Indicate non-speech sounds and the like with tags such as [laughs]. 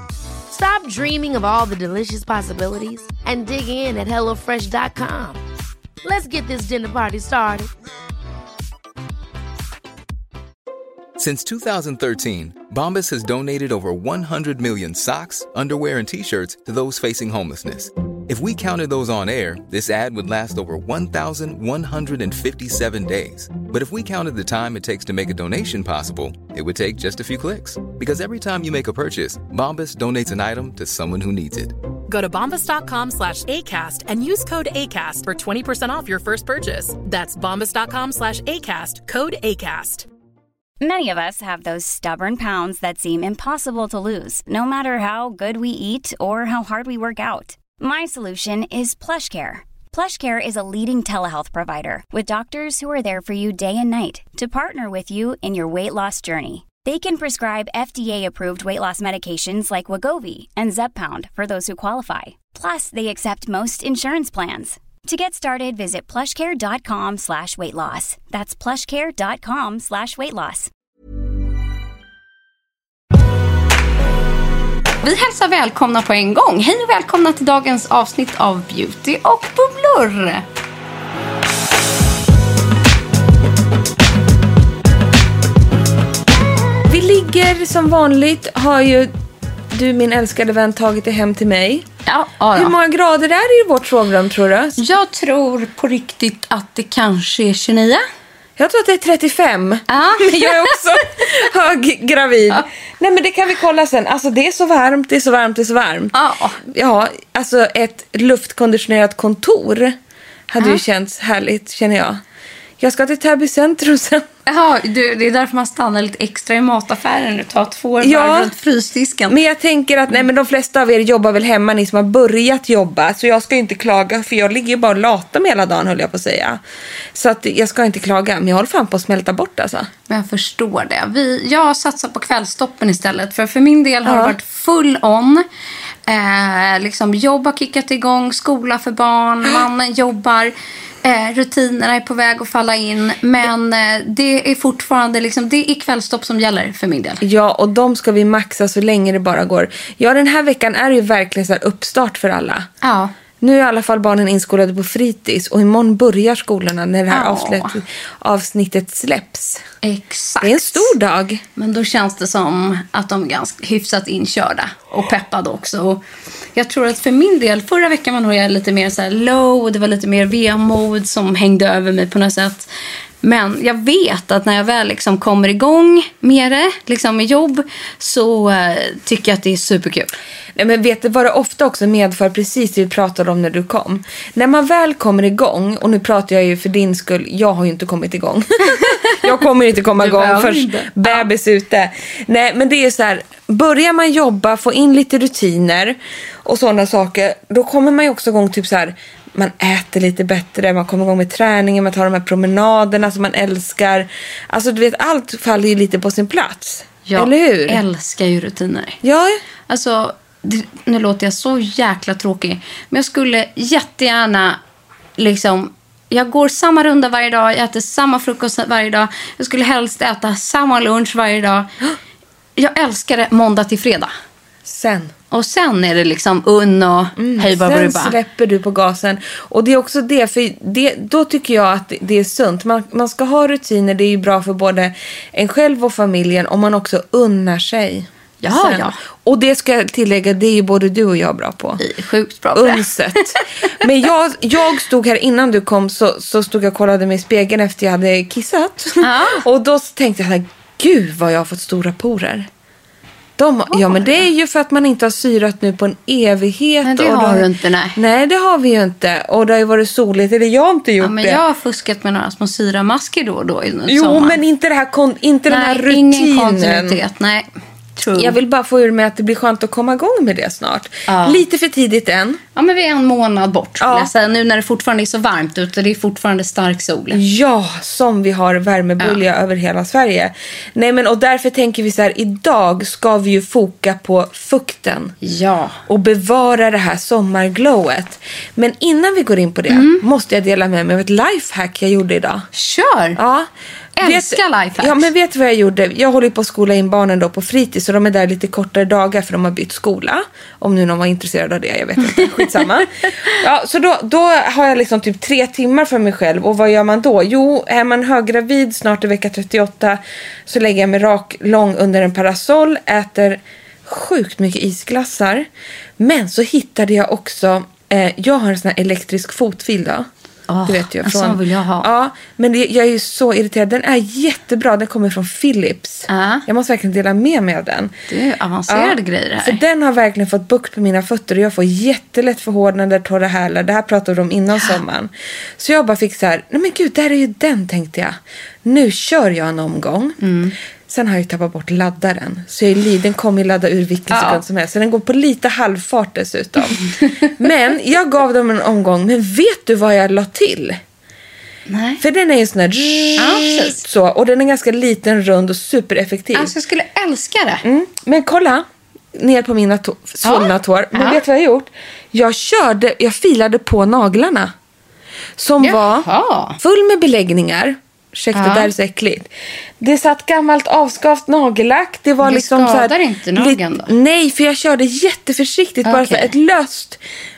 Stop dreaming of all the delicious possibilities and dig in at HelloFresh.com. Let's get this dinner party started. Since 2013, Bombas has donated over 100 million socks, underwear, and t shirts to those facing homelessness. If we counted those on air, this ad would last over 1,157 days. But if we counted the time it takes to make a donation possible, it would take just a few clicks. Because every time you make a purchase, Bombas donates an item to someone who needs it. Go to bombas.com slash ACAST and use code ACAST for 20% off your first purchase. That's bombas.com slash ACAST, code ACAST. Many of us have those stubborn pounds that seem impossible to lose, no matter how good we eat or how hard we work out. My solution is PlushCare. PlushCare is a leading telehealth provider with doctors who are there for you day and night to partner with you in your weight loss journey. They can prescribe FDA-approved weight loss medications like Wagovi and Zepbound for those who qualify. Plus, they accept most insurance plans. To get started, visit plushcare.com slash weight loss. That's plushcare.com slash weight loss. Vi hälsar välkomna på en gång. Hej och välkomna till dagens avsnitt av Beauty och bubblor. Vi ligger som vanligt, har ju du min älskade vän tagit det hem till mig. Ja, ja, Hur ja. många grader är det i vårt sovrum tror du? Jag tror på riktigt att det kanske är 29. Jag tror att det är 35. Ja. [laughs] Men jag [laughs] är också höggravid. Nej men det kan vi kolla sen. Alltså det är så varmt, det är så varmt, det är så varmt. Ja. Ja, alltså ett luftkonditionerat kontor hade ju känts härligt känner jag. Jag ska till Täby centrum sen. Jaha, du, det är därför man stannar lite extra i mataffären nu. Tar två varv Ja. runt frysdisken. Men jag tänker att nej, men de flesta av er jobbar väl hemma, ni som har börjat jobba. Så jag ska ju inte klaga, för jag ligger ju bara och latar mig hela dagen höll jag på att säga. Så att jag ska inte klaga, men jag håller fan på att smälta bort alltså. Men jag förstår det. Vi, jag satsar på kvällstoppen istället. För för min del har det Ja. varit full on. Eh, liksom jobb har kickat igång, skola för [gasps] barn, mannen jobbar. Eh, rutinerna är på väg att falla in. Men eh, det är fortfarande liksom, det är kvällstopp som gäller för min del. Ja, och de ska vi maxa så länge det bara går. Ja, den här veckan är ju verkligen så här uppstart för alla. Ja. Nu är i alla fall barnen inskolade på fritids och imorgon börjar skolorna när det här Ja. avsnitt, avsnittet släpps. Exakt. Det är en stor dag. Men då känns det som att de är ganska hyfsat inkörda och peppade också. Och jag tror att för min del, förra veckan var nog jag lite mer så här low och det var lite mer vemod som hängde över mig på något sätt. Men jag vet att när jag väl liksom kommer igång med det, liksom med jobb, så eh, tycker jag att det är superkul. Nej, men vet du vad det ofta också medför, precis det vi pratade om när du kom? När man väl kommer igång, och nu pratar jag ju för din skull, jag har ju inte kommit igång. [laughs] jag kommer inte komma Du igång behöver först inte. bebis ute. Nej, men det är så här, börjar man jobba, få in lite rutiner och sådana saker, då kommer man ju också igång typ så här, man äter lite bättre, man kommer igång med träningen, man tar de här promenaderna som man älskar. Alltså du vet, allt faller ju lite på sin plats. Jag Eller hur? älskar ju rutiner. ja, Alltså, det, nu låter jag så jäkla tråkig. Men jag skulle jättegärna liksom... Jag går samma runda varje dag, jag äter samma frukost varje dag. Jag skulle helst äta samma lunch varje dag. Jag älskar det måndag till fredag. sen. Och sen är det liksom unn och hej Mm, Sen babba släpper du på gasen. Och det är också det, för det, då tycker jag att det är sunt. Man, man ska ha rutiner, det är ju bra för både en själv och familjen om man också unnar sig. Ja, ja. Och det ska jag tillägga, det är ju både du och jag bra på. Sjukt bra på det. Unset. Men jag, jag stod här innan du kom så, så stod jag och kollade mig i spegeln efter jag hade kissat. Ja. [laughs] Och då tänkte jag så här, gud vad jag har fått stora porer. De, ja men det är ju för att man inte har syrat nu på en evighet. Men det och har de- du inte, nej. Nej det har vi ju inte. Och det har ju varit soligt, eller jag har inte gjort Ja, men det. jag har fuskat med några små syramasker då och då i Jo sommar. men inte, det här, kon- inte den här Nej, rutinen. ingen kontinuitet. Nej. True. Jag vill bara få ur mig att det blir skönt att komma igång med det snart. Ja. Lite för tidigt än. Ja, men vi är en månad bort. Ja. Ja. Jag säga. Nu när det fortfarande är så varmt ute, det är fortfarande stark sol. Ja, som vi har värmebölja över hela Sverige. Nej men och därför tänker vi så här, idag ska vi ju foka på fukten. Ja. och bevara det här sommarglowet. Men innan vi går in på det måste jag dela med mig av ett lifehack jag gjorde idag. Kör! Ja. Älskar Vet- lifehacks. Ja, men vet du vad jag gjorde? Jag håller ju på att skola in barnen då på fritids och de är där lite kortare dagar för de har bytt skola. Om nu någon var intresserad av det, jag [laughs] vet inte. Skitsamma. ja, så då, då har jag liksom typ tre timmar för mig själv och vad gör man då? Jo, är man höggravid snart i vecka 38 så lägger jag mig rak lång under en parasoll, äter sjukt mycket isglassar. Men så hittade jag också, eh, jag har en sån här elektrisk fotfil då. Åh, du vet ju, Ah, en sån vill jag ha. Ja, Ja, men det, jag är ju så irriterad. Den är jättebra. Den kommer från Philips. Ja. Jag måste verkligen dela med mig av den. Det är ju avancerade grejer här. För den har verkligen fått bukt på mina fötter och jag får jättelätt förhårdnader, torra hälar. Det här pratade vi om innan sommaren. Så jag bara fick så här, nej men gud, där är ju den tänkte jag. Nu kör jag en omgång. Mm. Sen har jag ju tappat bort laddaren. Så jag är li- den kommer ju ladda ur vilken Ja. sekund som helst. Så den går på lite [laughs] halvfart dessutom. men jag gav dem en omgång. Men vet du vad jag la till? Nej. För den är ju sån här... Ja, precis. så, och den är ganska liten, rund och supereffektiv. Alltså, jag skulle älska det. Mm. Men kolla ner på mina to- svullna Ja. tår. Men Ja. vet du vad jag gjort? Jag körde, jag filade på naglarna. Som Jaha. var full med beläggningar. Ursäkta, Ja. det här är så äckligt. Det satt gammalt avskavt nagellack. Det var Det liksom så här, skadar inte nageln lit- då? Nej, för jag körde jätteförsiktigt. Bara så Okej. här, ett löst...